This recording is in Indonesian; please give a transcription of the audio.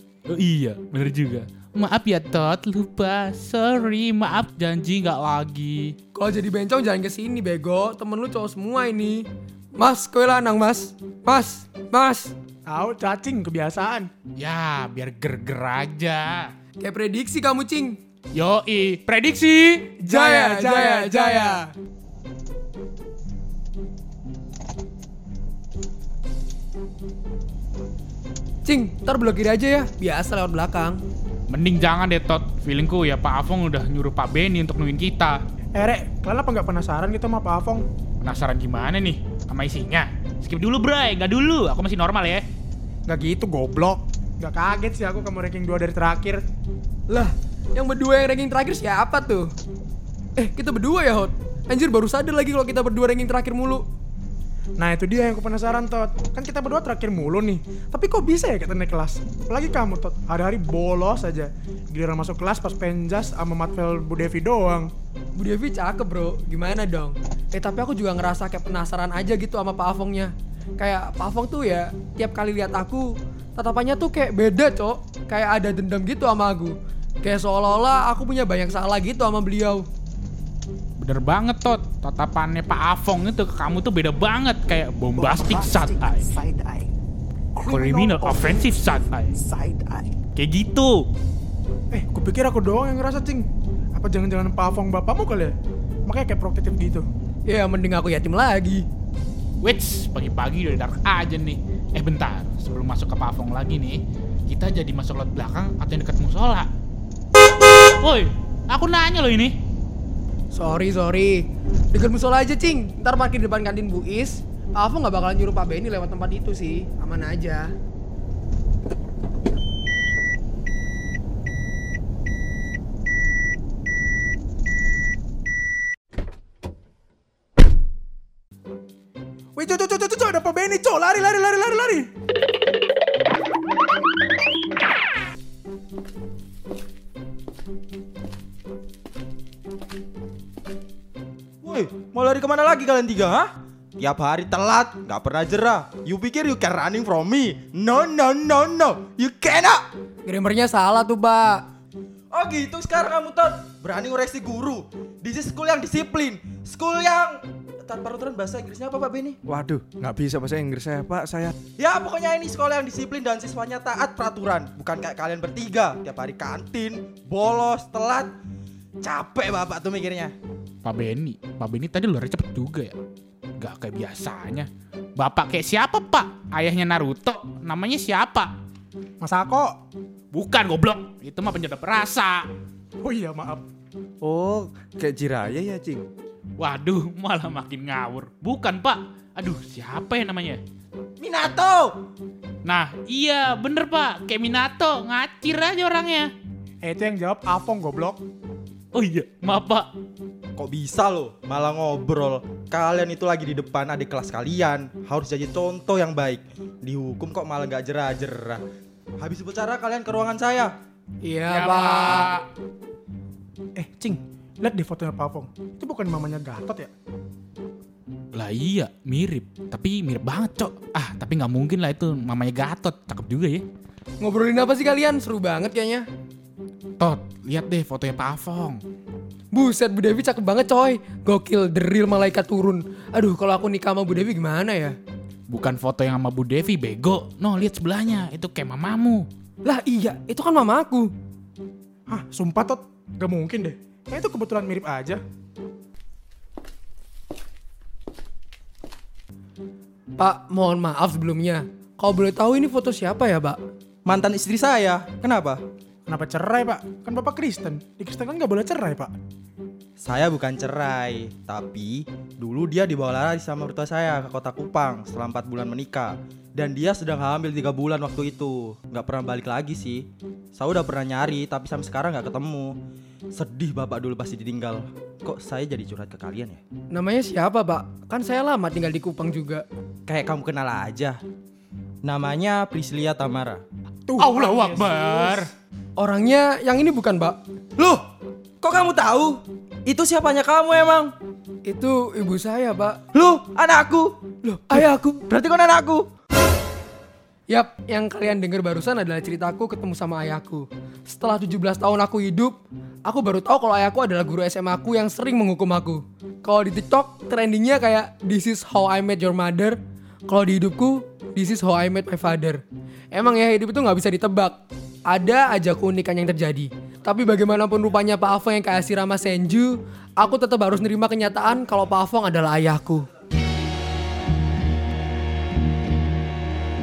Oh iya, bener juga. Maaf ya Tot, lupa. Sorry, maaf janji nggak lagi. Kalau jadi bencong jangan ke sini bego. Temen lu cowok semua ini. Mas, kowe lanang mas. Mas, mas. Tahu cacing kebiasaan. Ya, biar ger-ger aja. Kayak prediksi kamu cing. Yoi, prediksi. Jaya, jaya, jaya. Cing, ntar blokir aja ya. Biasa lewat belakang. Mending jangan deh Tot. Feelingku ya Pak Afong udah nyuruh Pak Benny untuk nungguin kita. Eh, Rek, kalian apa nggak penasaran gitu sama Pak Afong? Penasaran gimana nih sama isinya? Skip dulu bray, nggak dulu. Aku masih normal ya. Nggak gitu, goblok. Nggak kaget sih aku kamu ranking 2 dari terakhir. Lah, yang berdua yang ranking terakhir siapa tuh? Eh, kita berdua ya, Hot? Anjir, baru sadar lagi kalau kita berdua ranking terakhir mulu. Nah itu dia yang aku penasaran Tot. Kan kita berdua terakhir mulu nih. Tapi kok bisa ya kita naik kelas? Apalagi kamu Tot. Hari-hari bolos aja. Giliran masuk kelas pas penjas sama Matvel Bu Devi doang. Bu Devi cakep bro, gimana dong? Eh tapi aku juga ngerasa kayak penasaran aja gitu sama Pak Afongnya Kayak Pak Afong tuh ya, tiap kali lihat aku Tatapannya tuh kayak beda cok. Kayak ada dendam gitu sama aku. Kayak seolah-olah aku punya banyak salah gitu sama beliau Bener banget Tot. Tatapannya Pak Afong itu ke kamu tuh beda banget. Kayak bombastic side eye. Side eye. Criminal offensive side eye. Side eye. Kayak gitu. Eh kupikir aku doang yang ngerasa cing Apa jangan-jangan Pak Afong bapakmu kali ya? Makanya kayak protektif gitu Ya mending aku yatim lagi Wits, pagi-pagi udah dark aja nih. Eh bentar, sebelum masuk ke Pavong lagi nih, kita jadi masuk lot belakang atau yang dekat musola. Woi, aku nanya loh ini. Sorry, sorry. Dekat musola aja cing. Ntar parkir di depan kantin Bu Is Pak Afong gak bakalan nyuruh Pak Benny lewat tempat itu sih. Aman aja. Wih cok cok cok cok ada Pak Benny cok. Lari lari lari lari lari Woi, mau lari ke mana lagi kalian tiga, ha? Tiap hari telat, nggak pernah jerah. You pikir you can running from me? No, no, no, no. You cannot. Grammarnya salah tuh pak Oh gitu sekarang kamu Tot Berani ngoreksi guru This is school yang disiplin School yang Tanpa ruturan bahasa Inggrisnya apa Pak Benny? Waduh, nggak bisa bahasa Inggris saya pak, saya Ya pokoknya ini sekolah yang disiplin dan siswanya taat peraturan Bukan kayak kalian bertiga Tiap hari kantin, bolos, telat Capek bapak tuh mikirnya Pak Benny, Pak Benny tadi luar cepet juga ya. Gak kayak biasanya. Bapak kayak siapa pak? Ayahnya Naruto, namanya siapa? Mas Ako Bukan goblok, itu mah penjaga perasa. Oh iya maaf Oh, kayak Jiraya ya cing Waduh, malah makin ngawur. Bukan pak, aduh siapa ya namanya? Minato Nah, iya bener pak, kayak Minato, ngacir aja orangnya. Eh itu yang jawab Afong goblok Oh iya, maaf pak. Kok bisa loh malah ngobrol Kalian itu lagi di depan adik kelas kalian Harus jadi contoh yang baik Dihukum kok malah gak jerah-jerah Habis bicara kalian ke ruangan saya Iya Ya, pak Eh cing Lihat di fotonya Pak Afong Itu bukan mamanya Gatot ya? Lah iya, mirip. Tapi mirip banget, Cok. Ah, tapi nggak mungkin lah itu mamanya Gatot. Cakep juga ya. Ngobrolin apa sih kalian? Seru banget kayaknya Tot, lihat deh fotonya Pak Afong. Buset Bu Devi cakep banget coy Gokil, the real malaikat turun Aduh kalau aku nikah sama Bu Devi gimana ya? Bukan foto yang sama Bu Devi, bego. No, lihat sebelahnya. Itu kayak mamamu. Lah iya, itu kan mama aku Hah sumpah Tot Gak mungkin deh Kayaknya itu kebetulan mirip aja Pak, mohon maaf sebelumnya Kalau boleh tahu ini foto siapa ya pak? Mantan istri saya Kenapa? Kenapa cerai pak? Kan bapak Kristen Di Kristen kan gak boleh cerai pak Saya bukan cerai Tapi dulu dia dibawa lari sama mertua saya ke kota Kupang Setelah 4 bulan menikah Dan dia sedang hamil 3 bulan waktu itu Gak pernah balik lagi sih Saya udah pernah nyari Tapi sampai sekarang gak ketemu Sedih bapak dulu pasti ditinggal Kok saya jadi curhat ke kalian ya? Namanya siapa pak? Kan saya lama tinggal di Kupang juga Kayak kamu kenal aja Namanya Priscilia Tamara Tuh Allahu Yesus. Akbar. Orangnya yang ini bukan pak? Loh, kok kamu tahu? Itu siapanya kamu emang? Itu ibu saya pak Loh, anakku Loh ayahku Berarti kau anakku Yap, yang kalian dengar barusan adalah ceritaku ketemu sama ayahku. Setelah 17 tahun aku hidup, aku baru tahu kalau ayahku adalah guru SMA aku yang sering menghukum aku. Kalau di TikTok, trendingnya kayak This is how I met your mother. Kalau di hidupku, This is how I met my father. Emang ya hidup itu nggak bisa ditebak. Ada aja keunikan yang terjadi. Tapi bagaimanapun rupanya Pak Afong yang kayak Rama Senju, aku tetap harus nerima kenyataan kalau Pak Afong adalah ayahku.